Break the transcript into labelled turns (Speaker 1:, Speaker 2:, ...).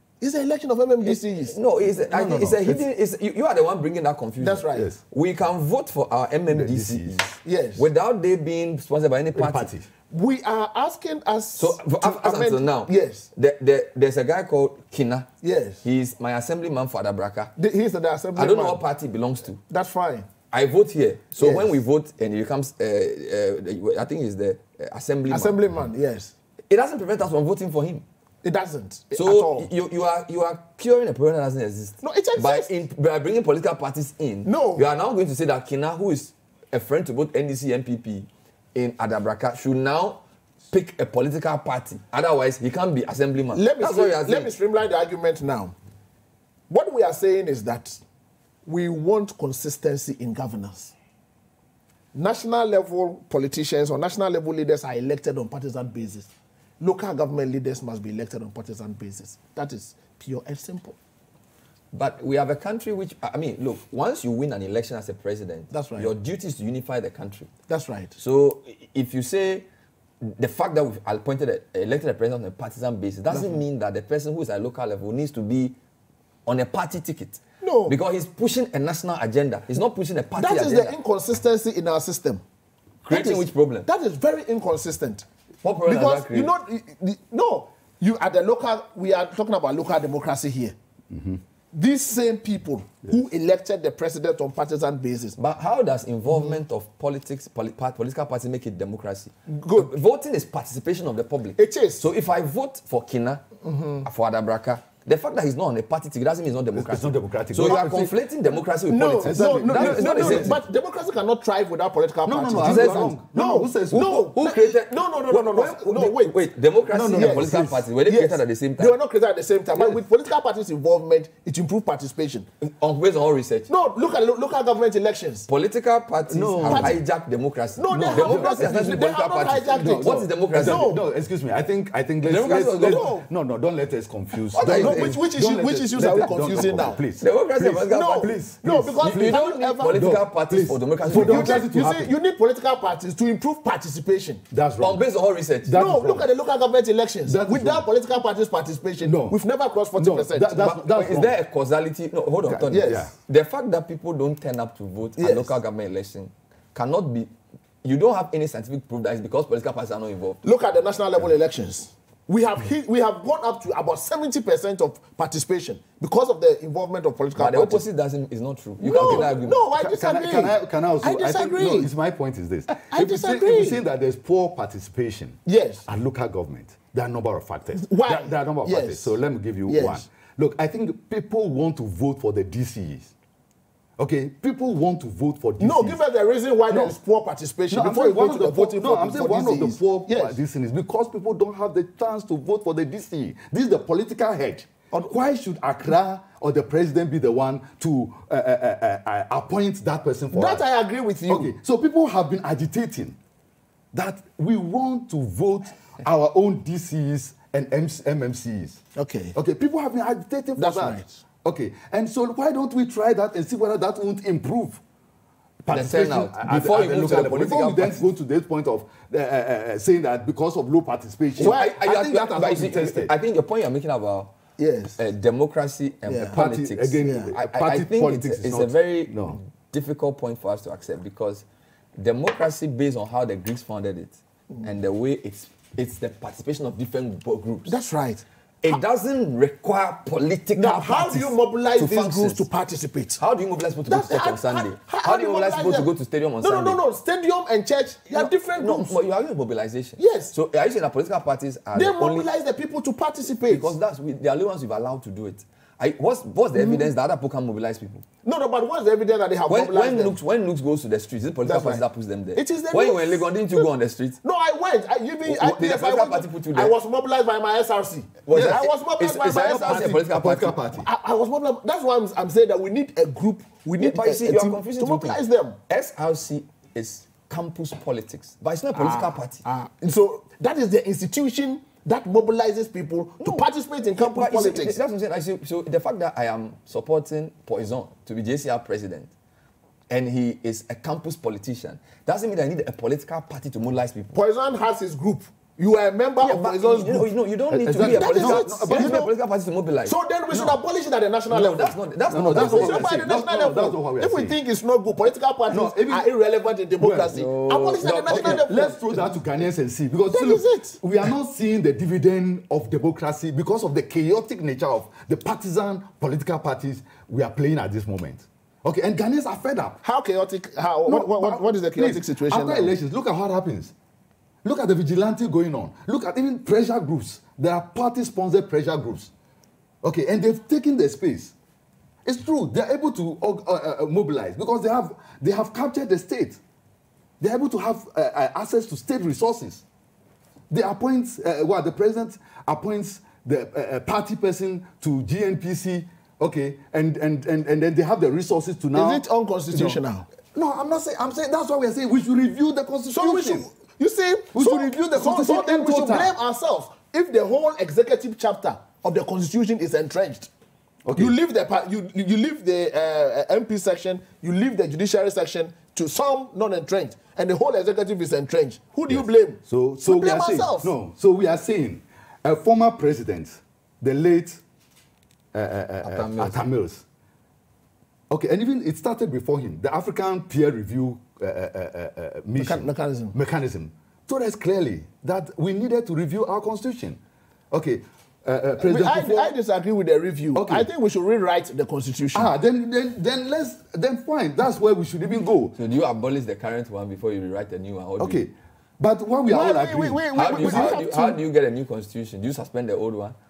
Speaker 1: is the election of MMDCs.
Speaker 2: No, it's a, I
Speaker 3: no,
Speaker 2: think it's
Speaker 3: no.
Speaker 2: a hidden. It's, you, you are the one bringing that confusion.
Speaker 1: That's right.
Speaker 3: Yes.
Speaker 2: We can vote for our MMDCs
Speaker 1: Yes.
Speaker 2: without they being sponsored by any party.
Speaker 3: party.
Speaker 1: We are asking us.
Speaker 2: So for,
Speaker 1: to
Speaker 2: up, up
Speaker 1: amend-
Speaker 2: until now,
Speaker 1: Yes.
Speaker 2: the, the, there's a guy called Kina.
Speaker 1: Yes.
Speaker 2: He's my assemblyman for Adabraka.
Speaker 1: The, he's the assembly.
Speaker 2: I don't know what party he belongs to.
Speaker 1: That's fine.
Speaker 2: I vote here. So
Speaker 1: Yes.
Speaker 2: when we vote and he becomes, uh, uh, I think he's the uh, assemblyman.
Speaker 1: Assemblyman, yes.
Speaker 2: It doesn't prevent us from voting for him.
Speaker 1: It doesn't at
Speaker 2: So
Speaker 1: all.
Speaker 2: you, you are you are curing a problem that doesn't exist.
Speaker 1: No, it
Speaker 2: By,
Speaker 1: exists.
Speaker 2: in, by bringing political parties in,
Speaker 1: No.
Speaker 2: you are now going to say that Kina, who is a friend to both NDC and MPP in Adabraka, should now pick a political party. Otherwise, he can't be assemblyman.
Speaker 1: let me,
Speaker 2: That's
Speaker 1: stream-
Speaker 2: what you are
Speaker 1: let me
Speaker 2: saying.
Speaker 1: streamline the argument now. What we are saying is that we want consistency in governance. National level politicians or national level leaders are elected on partisan basis. Local government leaders must be elected on partisan basis. That is pure and simple.
Speaker 2: But we have a country which, I mean, look, once you win an election as a president,
Speaker 1: That's right.
Speaker 2: your duty is to unify the country.
Speaker 1: That's right.
Speaker 2: So if you say the fact that we've appointed, a, elected a president on a partisan basis doesn't mean that the person who is at local level needs to be on a party ticket.
Speaker 1: No.
Speaker 2: Because he's pushing a national agenda. He's not pushing a party
Speaker 1: That is
Speaker 2: agenda.
Speaker 1: the inconsistency in our system.
Speaker 2: Creating
Speaker 1: is-
Speaker 2: which problem?
Speaker 1: That is very inconsistent.
Speaker 2: What problem
Speaker 1: because you know, no, you at the local. We are talking about local democracy here.
Speaker 2: Mm-hmm.
Speaker 1: These same people who elected the president on partisan basis.
Speaker 2: But how does involvement of politics, poli- political parties make it democracy?
Speaker 1: Good.
Speaker 2: Voting is participation of the public.
Speaker 1: It is.
Speaker 2: So if I vote for Kina, for Adabraka, the fact that he's not on a party ticket doesn't mean it's not democratic.
Speaker 3: not democratic.
Speaker 2: So you
Speaker 3: No,
Speaker 2: are
Speaker 3: you see-
Speaker 2: conflating democracy with
Speaker 1: No,
Speaker 2: politics.
Speaker 1: no, no,
Speaker 2: That
Speaker 1: no, no, no, no. But democracy cannot thrive without political
Speaker 3: No, no,
Speaker 1: parties.
Speaker 3: no, who
Speaker 1: say
Speaker 3: says wrong? No, no, who says who?
Speaker 1: no,
Speaker 2: Who
Speaker 1: no,
Speaker 2: created?
Speaker 1: No, no, no, no, no, no, no. Wait,
Speaker 2: wait. Democracy
Speaker 3: No, no,
Speaker 2: and
Speaker 3: no,
Speaker 2: political
Speaker 3: please.
Speaker 2: parties were they
Speaker 1: Yes.
Speaker 2: created at the same
Speaker 1: They were
Speaker 2: time?
Speaker 1: not created at the same time. But with political parties' involvement, it improved participation.
Speaker 2: On based on all research.
Speaker 1: No, look at lo- local government elections.
Speaker 2: Political parties
Speaker 3: No.
Speaker 2: have
Speaker 1: Party-
Speaker 2: hijacked democracy.
Speaker 1: No, they have
Speaker 2: democracy has political
Speaker 1: not
Speaker 2: parties.
Speaker 1: hijacked it.
Speaker 2: What is democracy?
Speaker 1: No.
Speaker 3: No, excuse me. I think I think let's, no no don't let us confuse.
Speaker 1: Which- which
Speaker 3: don't
Speaker 1: issue-
Speaker 3: let
Speaker 1: which issues are we confusing now?
Speaker 3: Please.
Speaker 2: Democracy and
Speaker 3: Please.
Speaker 1: No.
Speaker 3: Please,
Speaker 1: no, because
Speaker 2: You
Speaker 1: you
Speaker 2: don't
Speaker 1: ever
Speaker 2: political parties for democracy.
Speaker 3: For
Speaker 1: You, see, you,
Speaker 3: happen.
Speaker 1: see, you need political parties to improve participation.
Speaker 3: That's wrong.
Speaker 2: based on all research.
Speaker 3: That-
Speaker 1: no, look at the local government elections.
Speaker 3: That
Speaker 1: Without political parties' participation,
Speaker 3: No.
Speaker 1: we've never crossed 40%.
Speaker 3: that- that's-
Speaker 2: But
Speaker 3: that's
Speaker 2: is there a causality? No, hold on, Tony.
Speaker 1: Yes.
Speaker 3: Yeah.
Speaker 2: The fact that people don't turn up to vote
Speaker 1: Yes.
Speaker 2: at local government election cannot be. You don't have any scientific proof that it's because political parties are not involved.
Speaker 1: Look at the national level elections. We have hit, we have gone up to about 70% of participation because of the involvement of political
Speaker 2: But the
Speaker 1: parties.
Speaker 2: opposite doesn't is not true. You
Speaker 1: No,
Speaker 2: can't get that
Speaker 1: no, I
Speaker 3: Can-
Speaker 1: disagree.
Speaker 3: Can I, can I, can I also?
Speaker 1: I
Speaker 3: think,
Speaker 1: disagree.
Speaker 3: no, it's my point is this.
Speaker 1: I
Speaker 3: if you say, if
Speaker 1: disagree.
Speaker 3: you say that there's poor participation
Speaker 1: Yes.
Speaker 3: at local government, there are a number of factors.
Speaker 1: Why?
Speaker 3: There, there are a number of
Speaker 1: Yes.
Speaker 3: factors. So let me give you
Speaker 1: Yes.
Speaker 3: one. Look, I think people want to vote for the DCs. Okay, people want to vote for DCs.
Speaker 1: No, give us the reason why
Speaker 3: No.
Speaker 1: there is poor participation
Speaker 3: No,
Speaker 1: before you go to
Speaker 3: the
Speaker 1: the voting
Speaker 3: no,
Speaker 1: for,
Speaker 3: I'm saying one of the poor
Speaker 1: Yes.
Speaker 3: this is because people don't have the chance to vote for the DC. This is the political head. Why should Accra or the president be the one to uh, uh, uh, uh, appoint that person for
Speaker 1: That
Speaker 3: us?
Speaker 1: I agree with you.
Speaker 3: Okay, so people have been agitating that we want to vote our own DCs and MC MMCs.
Speaker 1: Okay.
Speaker 3: Okay, people have been agitating for
Speaker 1: That's
Speaker 3: that.
Speaker 1: right.
Speaker 3: Okay, and so why don't we try that and see whether that won't improve? at-
Speaker 2: Before
Speaker 3: at
Speaker 2: you
Speaker 3: the
Speaker 2: move to the
Speaker 3: level. Before we then go to this point of uh, uh, uh, saying that because of low participation,
Speaker 2: So
Speaker 3: I, I think that has not tested.
Speaker 2: I think your point you're making about
Speaker 1: Yes.
Speaker 2: uh, democracy and
Speaker 1: Yeah.
Speaker 3: Party-
Speaker 2: politics.
Speaker 3: again,
Speaker 2: I, I-
Speaker 3: party
Speaker 2: I think
Speaker 3: politics
Speaker 2: it's,
Speaker 3: is
Speaker 2: it's a very
Speaker 3: no.
Speaker 2: difficult point for us to accept because democracy, based on how the Greeks founded it and the way it's it's the participation of different groups.
Speaker 1: That's right.
Speaker 2: It doesn't require political.
Speaker 1: Now, how do you mobilize
Speaker 2: to
Speaker 1: these
Speaker 2: function.
Speaker 1: groups to participate?
Speaker 2: How do you mobilize people to go to
Speaker 1: That's-
Speaker 2: church on Sunday?
Speaker 1: how-
Speaker 2: How, do you mobilize people to
Speaker 1: them?
Speaker 2: go to stadium on
Speaker 1: no,
Speaker 2: Sunday?
Speaker 1: No, no, no. Stadium and church, they are different
Speaker 2: No,
Speaker 1: groups.
Speaker 2: but you are using mobilization.
Speaker 1: Yes.
Speaker 2: So are you saying that political parties are
Speaker 1: they
Speaker 2: the only
Speaker 1: mobilize the people to participate.
Speaker 2: because that's we, the only ones we've allowed to do it. I, what's what's the evidence that other people can mobilize people?
Speaker 1: no, no, but what's the evidence that they have
Speaker 2: When
Speaker 1: mobilized
Speaker 2: when
Speaker 1: them?
Speaker 2: Nooks when Nooks goes to the streets, is it political
Speaker 1: That's
Speaker 2: parties
Speaker 1: right.
Speaker 2: that puts them there?
Speaker 1: It is the
Speaker 2: when you were in. Legon, didn't you go on the street?
Speaker 1: No, I went. I even I,
Speaker 2: What- did
Speaker 1: yes,
Speaker 2: the
Speaker 1: I,
Speaker 2: political
Speaker 1: went
Speaker 2: party put you
Speaker 1: I
Speaker 2: there?
Speaker 1: was mobilized by my SRC.
Speaker 2: Was
Speaker 1: Yes,
Speaker 2: it-
Speaker 1: I was mobilized
Speaker 2: is-
Speaker 1: by
Speaker 2: is
Speaker 1: my
Speaker 2: your party a
Speaker 1: SRC.
Speaker 2: political
Speaker 3: A political party.
Speaker 1: I, I was mobilized. That's why I'm, I'm saying that we need a group. We need
Speaker 2: but
Speaker 1: a,
Speaker 2: you see,
Speaker 1: a
Speaker 2: you are
Speaker 1: team
Speaker 2: confusing
Speaker 1: to mobilize them.
Speaker 2: SRC is campus politics, but it's not a political party.
Speaker 1: Ah, so that is the institution that mobilizes people to
Speaker 2: No.
Speaker 1: participate in campus politics.
Speaker 2: that's what I'm saying. I see, so the fact that I am supporting Poison to be JCR president, and he is a campus politician, doesn't mean that I need a political party to mobilize people.
Speaker 1: Poison has his group. You are a member
Speaker 2: Yeah,
Speaker 1: of
Speaker 2: know,
Speaker 1: group.
Speaker 2: you know, you don't need to
Speaker 3: Exactly.
Speaker 2: be a political,
Speaker 1: it.
Speaker 2: you
Speaker 1: But you
Speaker 2: to
Speaker 1: know-
Speaker 2: political party to mobilize.
Speaker 1: So then we should
Speaker 2: No.
Speaker 1: abolish it at the national
Speaker 2: No,
Speaker 1: level.
Speaker 2: that's not- that's
Speaker 3: No,
Speaker 2: not
Speaker 3: no, that's
Speaker 2: I'm
Speaker 3: not what we are saying.
Speaker 1: the
Speaker 3: No, no, that's not what we are
Speaker 1: if we
Speaker 3: saying.
Speaker 1: think it's not good, political parties
Speaker 3: No, even-
Speaker 1: are irrelevant in democracy.
Speaker 2: No.
Speaker 1: Abolish it at the
Speaker 2: No,
Speaker 1: national
Speaker 2: okay,
Speaker 1: level.
Speaker 3: Let's throw that to Ghanaians and see because
Speaker 1: That
Speaker 3: look,
Speaker 1: is it.
Speaker 3: we are not seeing the dividend of democracy because of the chaotic nature of the partisan political parties we are playing at this moment. Okay, and Ghanaians are fed up.
Speaker 1: How chaotic? How?
Speaker 3: No,
Speaker 1: what, what, what, is the chaotic
Speaker 3: please,
Speaker 1: situation
Speaker 3: After
Speaker 1: now?
Speaker 3: elections, look at what happens. Look at the vigilante going on. Look at even pressure groups. There are party-sponsored pressure groups. Okay, and they've taken the space. It's true. They are able to uh, uh, uh, mobilize because they have they have captured the state. They are able to have uh, uh, access to state resources. They appoint uh, well, the president appoints the party person to GNPC. Okay, and, and and and then they have the resources to now.
Speaker 1: it unconstitutional?
Speaker 3: No, I'm not saying. I'm saying that's why we are saying we should review the constitution.
Speaker 1: So we should, you see,
Speaker 3: We
Speaker 1: so,
Speaker 3: should review the
Speaker 1: so, so
Speaker 3: constitution
Speaker 1: then
Speaker 3: in
Speaker 1: we should blame ourselves if the whole executive chapter of the constitution is entrenched.
Speaker 3: Okay.
Speaker 1: You leave the you you leave the uh, MP section, you leave the judiciary section to some non-entrenched, and the whole executive is entrenched. Who do you blame?
Speaker 3: So, so
Speaker 1: we
Speaker 3: we,
Speaker 1: blame
Speaker 3: are saying
Speaker 1: ourselves.
Speaker 3: no. So we are saying a former president, the late uh, uh, uh,
Speaker 2: Atta Mills.
Speaker 3: Atta Mills. Okay, and even it started before him. The African peer review uh, uh, uh, uh, mission
Speaker 1: mechanism.
Speaker 3: mechanism told us clearly that we needed to review our constitution. Okay, uh, uh,
Speaker 1: I, I disagree with the review.
Speaker 3: Okay.
Speaker 1: I think we should rewrite the constitution.
Speaker 3: Ah, then, then, then let's then fine. That's where we should even go.
Speaker 2: So do you abolish the current one before you rewrite a new one?
Speaker 3: Okay,
Speaker 2: you-
Speaker 3: but what we are all agreeing.
Speaker 2: do you, do you, how do you get a new constitution? Do you suspend the old one?